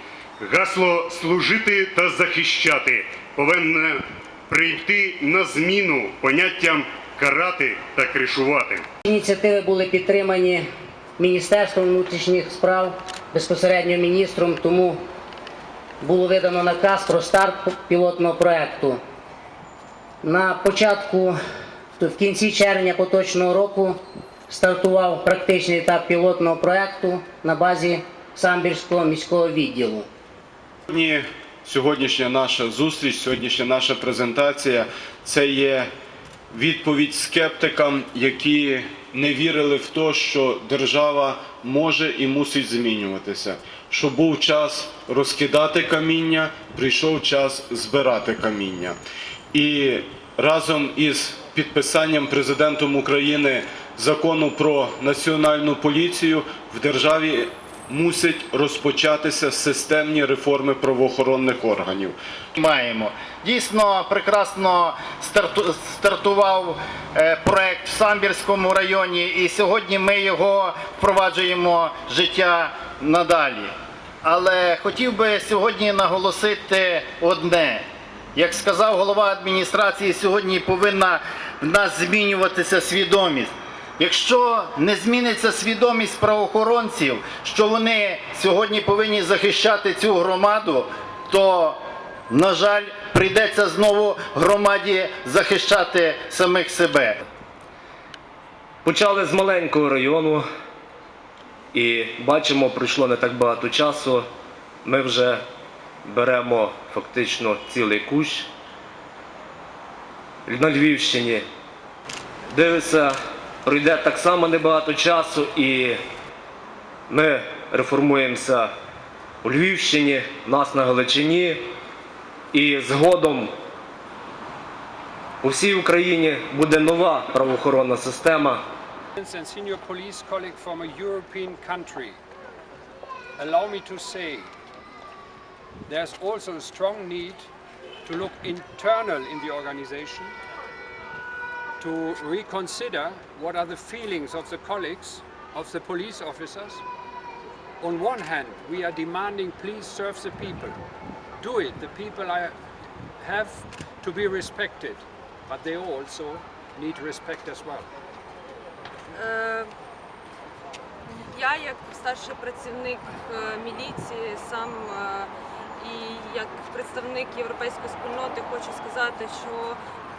Гасло служити та захищати повинне прийти на зміну поняттям карати та кришувати. Ініціативи були підтримані Міністерством внутрішніх справ безпосередньо міністром, тому було видано наказ про старт пілотного проекту. На початку, в кінці червня поточного року стартував практичний етап пілотного проекту на базі Самбірського міського відділу. Сьогоднішня наша зустріч, сьогоднішня наша презентація це є відповідь скептикам, які не вірили в те, що держава може і мусить змінюватися. Що був час розкидати каміння, прийшов час збирати каміння. І разом із підписанням президентом України закону про національну поліцію в державі мусять розпочатися системні реформи правоохоронних органів. маємо. Дійсно прекрасно старту- стартував е, проект в Самбірському районі, і сьогодні ми його впроваджуємо життя надалі. Але хотів би сьогодні наголосити одне. Як сказав голова адміністрації, сьогодні повинна в нас змінюватися свідомість. Якщо не зміниться свідомість правоохоронців, що вони сьогодні повинні захищати цю громаду, то, на жаль, прийдеться знову громаді захищати самих себе. Почали з маленького району і бачимо, пройшло не так багато часу. Ми вже беремо фактично цілий кущ на Львівщині. Дивиться, пройде так само небагато часу, і ми реформуємося у Львівщині, в нас на Галичині. І згодом у всій Україні буде нова правоохоронна система. and senior police colleague from a European country, allow me to say there's also a strong need to look internal in the organization to reconsider what are the feelings of the colleagues, of the police officers. On one hand, we are demanding, please serve the people. Do it. The people have to be respected, but they also need respect as well. Я, як старший працівник міліції, сам і як представник європейської спільноти, хочу сказати, що